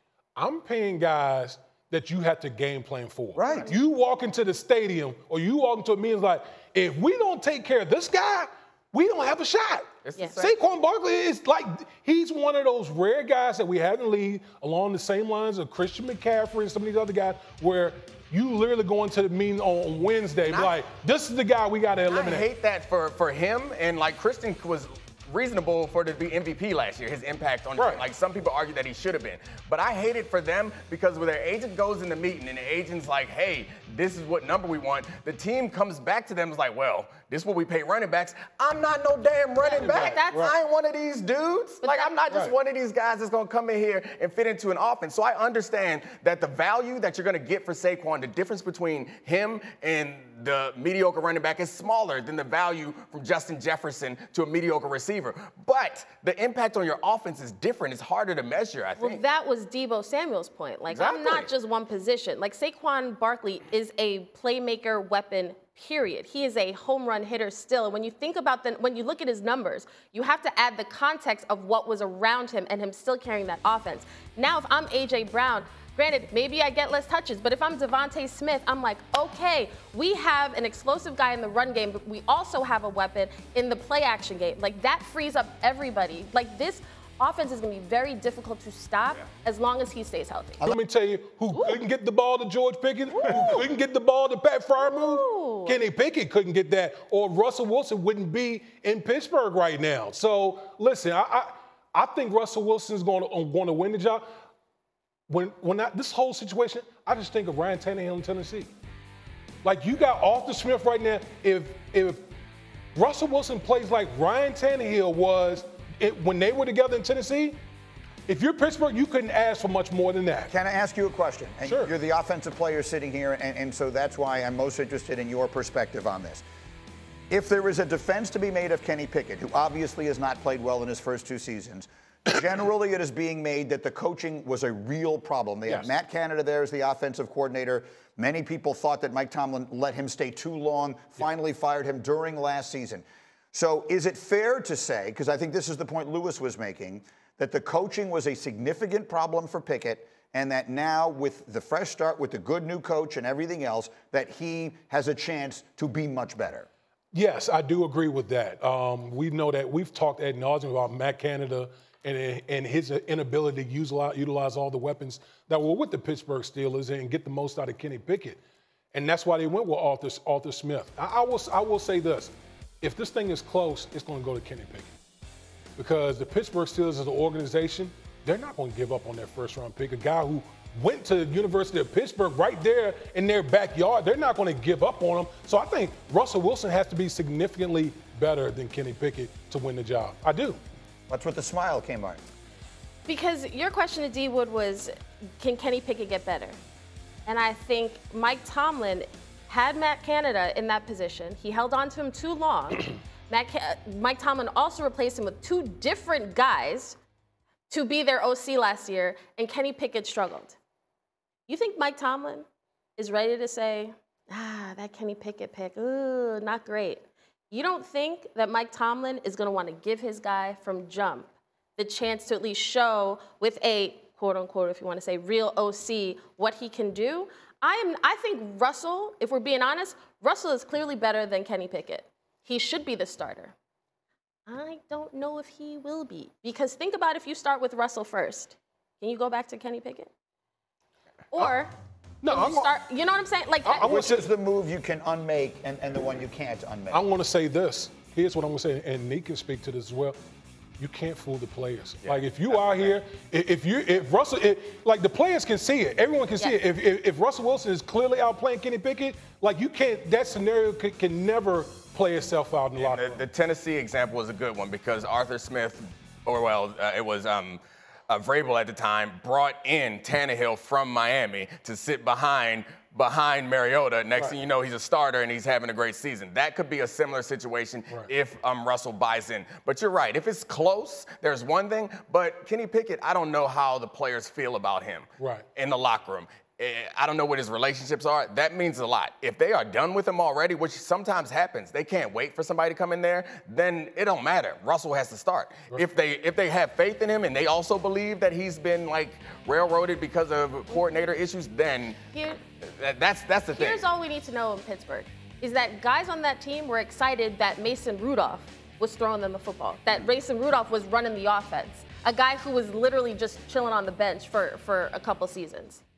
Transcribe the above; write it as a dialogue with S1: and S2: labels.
S1: I'm paying guys that you have to game plan for.
S2: Right.
S1: You walk into the stadium or you walk into a meeting like, if we don't take care of this guy, we don't have a shot. Yeah. Saquon Barkley is like he's one of those rare guys that we have in the league along the same lines of Christian McCaffrey and some of these other guys where you literally go into the meeting on Wednesday, like, this is the guy we got to eliminate.
S3: I hate that for, for him. And like Christian was reasonable for to be MVP last year, his impact on right. Like some people argue that he should have been. But I hate it for them because when their agent goes in the meeting and the agent's like, hey, this is what number we want, the team comes back to them is like, well, this is what we pay running backs. I'm not no damn running back. Right. I ain't one of these dudes. But like I'm not just right. one of these guys that's gonna come in here and fit into an offense. So I understand that the value that you're gonna get for Saquon, the difference between him and the mediocre running back is smaller than the value from Justin Jefferson to a mediocre receiver. But the impact on your offense is different. It's harder to measure, I think.
S4: Well, that was Deebo Samuel's point. Like, exactly. I'm not just one position. Like, Saquon Barkley is a playmaker weapon period. He is a home run hitter still. And when you think about the, when you look at his numbers, you have to add the context of what was around him and him still carrying that offense. Now, if I'm A.J. Brown, Granted, maybe I get less touches, but if I'm DeVonta Smith, I'm like, okay, we have an explosive guy in the run game, but we also have a weapon in the play action game. Like that frees up everybody. Like this offense is going to be very difficult to stop as long as he stays healthy.
S1: Let me tell you who couldn't get the ball to George Pickens, who couldn't get the ball to Pat Freiermuth.
S4: Ooh.
S1: Kenny Pickett couldn't get that, or Russell Wilson wouldn't be in Pittsburgh right now. So listen, I I, I think Russell Wilson's going to uh, going to win the job. When when I, this whole situation, I just think of Ryan Tannehill in Tennessee. Like you got Arthur Smith right now. If if Russell Wilson plays like Ryan Tannehill was it, when they were together in Tennessee, if you're Pittsburgh, you couldn't ask for much more than that.
S2: Can I ask you a question? And
S1: Sure.
S2: You're the offensive player sitting here, and, and so that's why I'm most interested in your perspective on this. If there is a defense to be made of Kenny Pickett, who obviously has not played well in his first two seasons, generally it is being made that the coaching was a real problem. They
S1: Yes.
S2: have Matt Canada there as the offensive coordinator. Many people thought that Mike Tomlin let him stay too long, finally fired him during last season. So is it fair to say, because I think this is the point Louis was making, that the coaching was a significant problem for Pickett, and that now with the fresh start, with the good new coach and everything else, that he has a chance to be much better?
S1: Yes, I do agree with that. Um, we know that we've talked ad nauseum about Matt Canada and, and his inability to utilize, utilize all the weapons that were with the Pittsburgh Steelers and get the most out of Kenny Pickett. And that's why they went with Arthur, Arthur Smith. I, I, will, I will say this if this thing is close, it's going to go to Kenny Pickett. Because the Pittsburgh Steelers as an organization, they're not going to give up on their first round pick. A guy who went to the University of Pittsburgh right there in their backyard, they're not going to give up on him. So I think Russell Wilson has to be significantly better than Kenny Pickett to win the job. I do.
S2: What's with the smile, came Kmart?
S4: Because your question to D Wood was, can Kenny Pickett get better? And I think Mike Tomlin had Matt Canada in that position. He held on to him too long. Matt Ca- Mike Tomlin also replaced him with two different guys to be their OC last year, and Kenny Pickett struggled. You think Mike Tomlin is ready to say, ah, that Kenny Pickett pick, ooh, not great. You don't think that Mike Tomlin is going to want to give his guy from jump the chance to at least show with a quote unquote, if you want to say real OC, what he can do? I am. I think Russell, if we're being honest, Russell is clearly better than Kenny Pickett. He should be the starter. I don't know if he will be because think about if you start with Russell first, can you go back to Kenny Pickett? Uh, or
S1: No,
S4: can
S1: I'm
S4: you start. You know what I'm saying? Like,
S1: I- I
S2: Which is the move you can unmake and, and the one you can't unmake?
S1: I want to say this. Here's what I'm going to say, and Nick can speak to this as well. You can't fool the players. like if you are here, if you if Russell, if, like the players can see it, everyone can see it. If, if if Russell Wilson is clearly outplaying Kenny Pickett, like you can't. That scenario can, can never play itself out in the locker
S3: The,
S1: room.
S3: the Tennessee example was a good one because Arthur Smith, or well, uh, it was um, uh, Vrabel at the time, brought in Tannehill from Miami to sit behind behind Mariota. Next thing you know, he's a starter and he's having a great season. That could be a similar situation
S1: Right.
S3: if um, Russell buys in. But you're right. If it's close, there's one thing. But Kenny Pickett, I don't know how the players feel about him
S1: Right.
S3: in the locker room. Eh, I don't know what his relationships are. That means a lot. If they are done with him already, which sometimes happens, they can't wait for somebody to come in there, then it don't matter. Russell has to start. If they if they have faith in him and they also believe that he's been like railroaded because of coordinator issues, then
S4: here,
S3: that, that's that's the thing.
S4: Here's all we need to know in Pittsburgh is that guys on that team were excited that Mason Rudolph was throwing them the football, that Mason Rudolph was running the offense, a guy who was literally just chilling on the bench for, for a couple seasons.